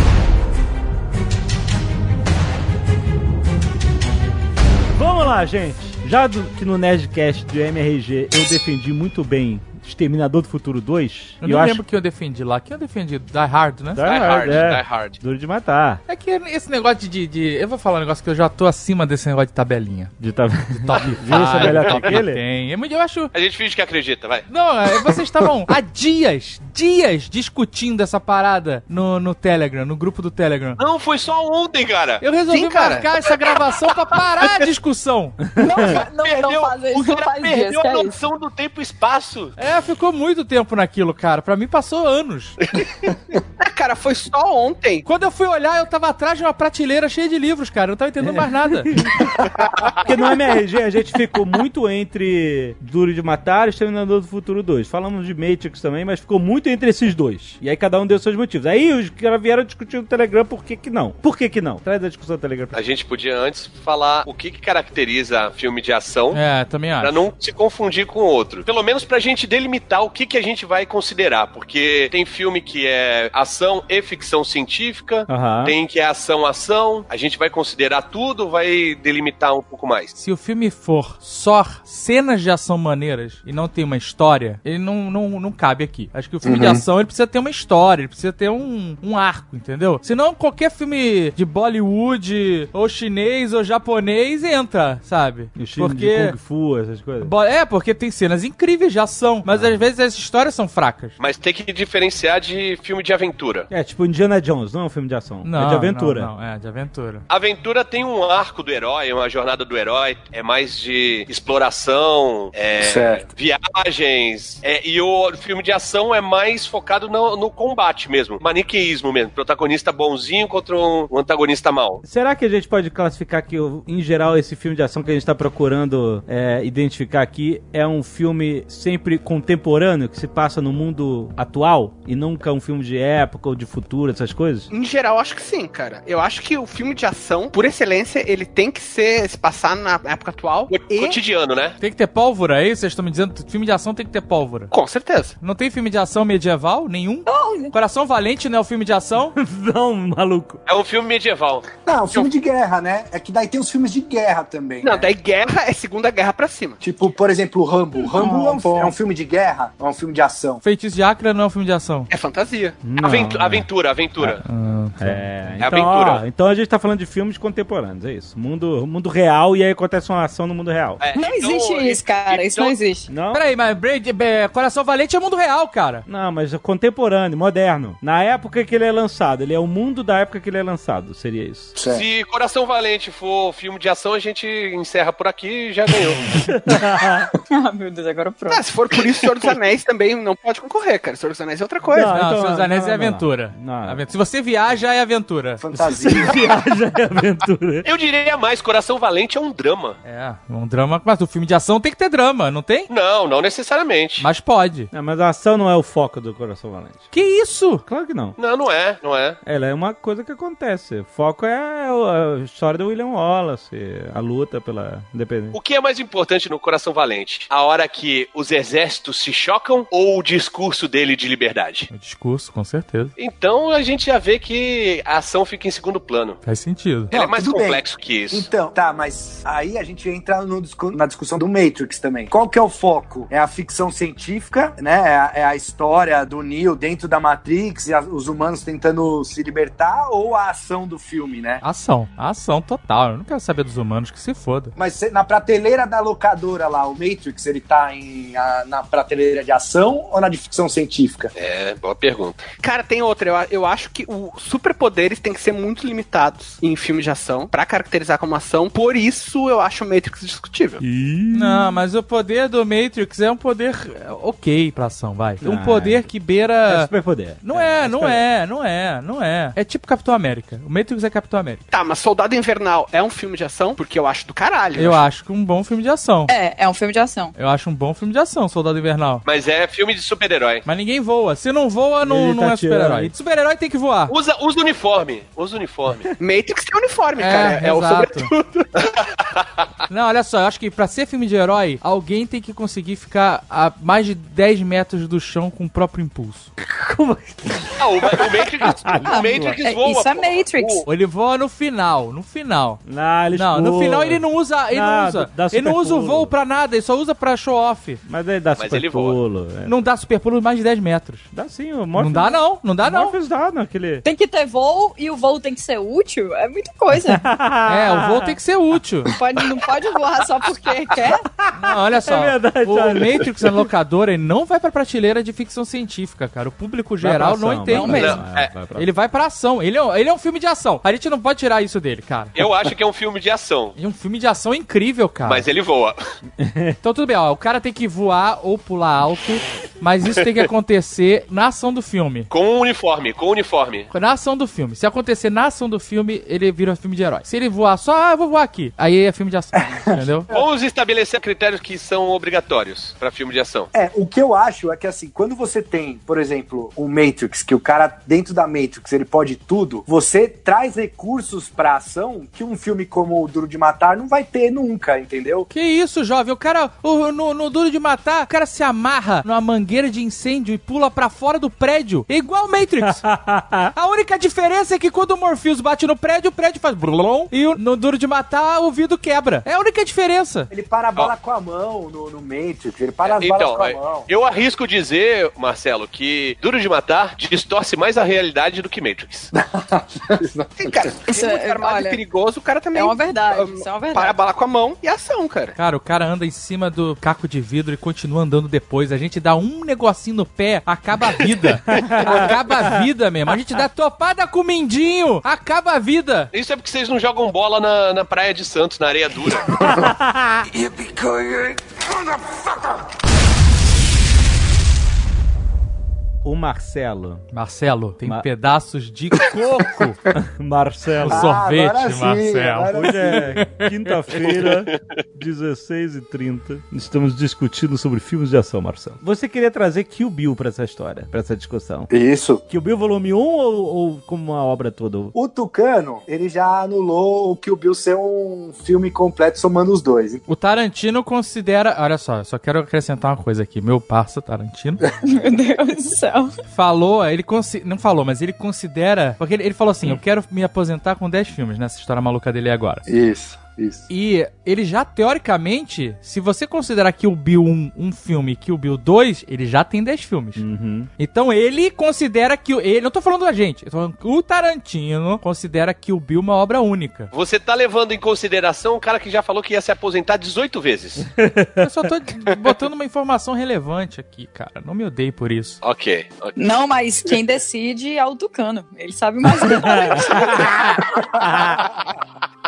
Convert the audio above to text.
Vamos lá, gente. Já do- que no Nerdcast de MRG eu defendi muito bem Exterminador do Futuro 2, Eu e não acho lembro quem eu defendi lá. Quem eu defendi? Die Hard, né? Die Hard, é. Ah. die hard. duro de matar. É que esse negócio de, de- Eu vou falar um negócio que eu já tô acima desse negócio de tabelinha. De tá... De top Viu essa five, melhor top que aquele? Ah, Tem. Eu, eu acho. A gente finge que acredita, vai. Não, é, vocês estavam há dias, dias discutindo essa parada no, no Telegram, no grupo do Telegram. Não, foi só um, ontem, cara. Eu resolvi Sim, cara. marcar essa gravação pra parar a discussão. Não, não, não Perdeu- faz isso, o não cara faz perdeu isso. Que a é isso. noção do tempo e espaço. É, ficou muito tempo naquilo, cara. Pra mim passou anos. Ah, cara, foi só ontem. Quando eu fui olhar, eu tava atrás de uma prateleira cheia de livros, cara. Eu não tava entendendo É. mais nada. Porque é no MRG a gente ficou muito entre Duro de Matar e Exterminador do Futuro 2. Falamos de Matrix também, mas ficou muito entre esses dois. E aí cada um deu seus motivos. Aí os caras vieram discutir no Telegram por que que não. Por que que não? Traz a discussão do Telegram pra A gente podia antes falar o que, que caracteriza filme de ação. É, também Pra acho. não se confundir com o outro. Pelo menos pra gente delimitar o que, que a gente vai considerar. Porque tem filme que é ação e ficção científica, Aham. tem que é ação-ação. A gente vai considerar tudo, vai delimitar um pouco mais. Se o filme for só cenas de ação maneiras e não tem uma história, ele não, não, não cabe aqui. Acho que o Uhum. filme de ação ele precisa ter uma história, ele precisa ter um, um arco, entendeu? Senão qualquer filme de Bollywood, ou chinês, ou japonês entra, sabe? E o filme de Kung Fu, essas coisas. Bo- É, porque tem cenas incríveis de ação, mas às vezes as histórias são fracas. Mas tem que diferenciar de filme de aventura. É, tipo Indiana Jones, não é um filme de ação. Não, é de aventura. Não, não, é, de aventura. Aventura tem um arco do herói, uma jornada do herói, é mais de exploração, é, Certo. viagens, é, e o filme de ação é mais focado no, no combate mesmo, maniqueísmo mesmo, protagonista bonzinho contra um, um antagonista mau. Será que a gente pode classificar que, o- em geral, esse filme de ação que a gente tá procurando é, identificar aqui é um filme sempre contemporâneo, que se passa no mundo atual e nunca um filme de época ou de futuro, essas coisas? Em geral, acho que sim, cara. Eu acho que o filme de ação, por excelência, ele tem que ser se passar na época atual Co- e Cotidiano, né? Tem que ter pólvora aí? Vocês estão me dizendo que filme de ação tem que ter pólvora. com certeza. Não tem filme de ação medieval nenhum? Coração Valente não é o filme de ação? Não, maluco. É um filme medieval. Não, um filme de guerra, né? É que daí tem os filmes de guerra também. Não, né? daí guerra é segunda guerra pra cima. Tipo, por exemplo, o Rambo. O Rambo é, um, é um filme de guerra ou é um filme de ação? Feitiço de Acre não é um filme de ação. É fantasia. Aventu- aventura, aventura. Ah, tá. É, É então, aventura. ó, então a gente tá falando de filmes contemporâneos, é isso. Mundo, mundo real e aí acontece uma ação no mundo real. É, Não então- existe isso, cara. Isso não então- existe. Não? Peraí, mas Brady, é, Coração Valente é mundo real, cara. Não, mas é contemporâneo, moderno. Na época que ele é lançado, ele é o mundo da época que ele é lançado, seria isso. Certo. Se Coração Valente for filme de ação, a gente encerra por aqui e já ganhou. Ah, meu Deus, agora pronto. Ah, se for por isso, Senhor dos Anéis também não pode concorrer, cara. Senhor dos Anéis é outra coisa. Não, Não, então, Seus Anéis não, é não, aventura. não. Não. Aventura. Se você viaja, é aventura. Fantasia. Viagem e é aventura. Eu diria mais, Coração Valente é um drama. É, um drama. Mas o filme de ação tem que ter drama, não tem? Não, não necessariamente. Mas pode. Não, mas a ação não é o foco do Coração Valente. Que isso? Claro que não. Não, não é, não é. Ela é uma coisa que acontece. O foco é o- a história do William Wallace, a luta pela independência. O que é mais importante no Coração Valente? A hora que os exércitos textos se chocam ou o discurso dele de liberdade? O discurso, com certeza. Então a gente já vê que a ação fica em segundo plano. Faz sentido. Ele é Não, mais tudo bem. complexo que isso. Então, tá, mas aí a gente entra no discu- na discussão do Matrix também. Qual que é o foco? É a ficção científica, né? É a, é a história do Neo dentro da Matrix e a- os humanos tentando se libertar ou a ação do filme, né? Ação. Ação total. Eu não quero saber dos humanos que se foda. Mas cê- na prateleira da locadora lá, o Matrix, ele tá em, a- na prateleira de ação ou na de ficção científica? É, boa pergunta. Cara, tem outra. Eu, a- eu acho que os superpoderes têm que ser muito limitados em filmes de ação pra caracterizar como ação. Por isso, eu acho o Matrix discutível. Não, mas o poder do Matrix é um poder é, ok pra ação, vai. Um Ah. poder que beira. É superpoder. Não é, não é, não é, não é. É tipo Capitão América. O Matrix é Capitão América. Tá, mas Soldado Invernal é um filme de ação? Porque eu acho do caralho. Eu acho que um bom filme de ação. É, é um filme de ação. Eu acho um bom filme de ação, Soldado Invernal. Mas é filme de super-herói. Mas ninguém voa. Se não voa, não, Ele não tá é super-herói. tirando. Super-herói tem que voar. Usa, usa uniforme. Usa uniforme. Matrix tem uniforme, É, cara. É o exato. sobretudo. Não, olha só, eu acho que pra ser filme de herói, alguém tem que conseguir ficar a mais de 10 metros do chão com o próprio impulso. Ah, o, o Matrix, Ah, o Ah, É Ah, é, É, Matrix voa. pô. O- Ele voa no final, no final. Não, não no voam. final ele não usa, ele não, Nada, usa. dá Ele não super usa o pulo. voo pra nada, ele só usa pra show off. Mas ele dá Mas super ele voa. pulo. é. Não dá super pulo mais de 10 metros. Dá sim, o Não dá não, não dá não. Morpheus dá naquele... Tem que ter voo e o voo tem que ser útil? É muita coisa. É, o Ah. voo tem que ser útil. Pode, não pode voar só porque quer? Não, Ah, olha só. É verdade, o olha. Matrix na locadora ele não vai pra prateleira de ficção científica, cara. O público pra geral não ação, entende. vai pra isso. ação, é, vai pra Ele vai pra ação. Ele é, um- ele é um filme de ação. A gente não pode tirar isso dele, cara. Eu acho que é um filme de ação. É um filme de ação incrível, cara. Mas ele voa. Então tudo bem, ó. O cara tem que voar ou pular alto, mas isso tem que acontecer na ação do filme. Com um uniforme, com um uniforme. Na ação do filme. Se acontecer na ação do filme, ele vira filme de herói. Se ele voar só, ah, eu vou voar aqui. Aí é filme de ação, entendeu? Vamos estabelecer critérios que são obrigatórios pra filme de ação. É, o que eu acho é que assim, quando você tem, por exemplo, o Matrix, que o cara dentro da Matrix ele pode tudo, você traz recursos pra ação que um filme como o Duro de Matar não vai ter nunca, entendeu? Que isso, jovem? O cara, o- no, no Duro de Matar, o cara se amarra numa mangueira de incêndio e pula pra fora do prédio. É igual Matrix. A única diferença é que quando o Morpheus bate no prédio, o prédio faz blum e o- no Duro de Matar o vidro quebra. É a única diferença. Ele para a bala com a mão no, no Matrix, ele para as balas Então, com a é, mão. eu arrisco dizer, Marcelo, que Duro de Matar distorce mais a realidade do que Matrix. Cara, Isso isso é- é armado olha, e perigoso, o cara também. é uma verdade, ah, isso é uma verdade. Para a bala com a mão e ação, cara. Cara, o cara anda em cima do caco de vidro e continua andando depois. A gente dá um negocinho no pé, acaba a vida. acaba a vida mesmo. A gente dá topada com o mindinho, acaba a vida. Isso é porque vocês não jogam bola na, na praia de Santos, na areia dura. O Marcelo. Marcelo, tem pedaços de coco. Marcelo. O sorvete, Marcelo. Hoje é quinta-feira, 16h30. Estamos discutindo sobre filmes de ação, Marcelo. Você queria trazer Kill Bill pra essa história, pra essa discussão. Isso. Kill Bill volume 1 ou, ou como uma obra toda? O Tucano, ele já anulou o Kill Bill ser um filme completo somando os dois. O Tarantino considera. Olha só, só quero acrescentar uma coisa aqui. Meu parça Tarantino. Meu Deus do céu. Falou, ele consi- não falou, mas ele considera. Porque ele, ele falou assim: eu quero me aposentar com 10 filmes nessa história maluca dele agora. Isso, isso. E ele já, teoricamente, se você considerar que o Bill 1 um filme e Kill Bill 2, ele já tem 10 filmes. Uhum. Então ele considera que. o- Ele, não tô falando da gente, eu tô falando que o Tarantino considera que o Bill uma obra única. Você tá levando em consideração o cara que já falou que ia se aposentar 18 vezes. Eu só tô botando uma informação relevante aqui, cara. Não me odeie por isso. ok, ok. Não, mas quem decide é o Tucano. Ele sabe mais do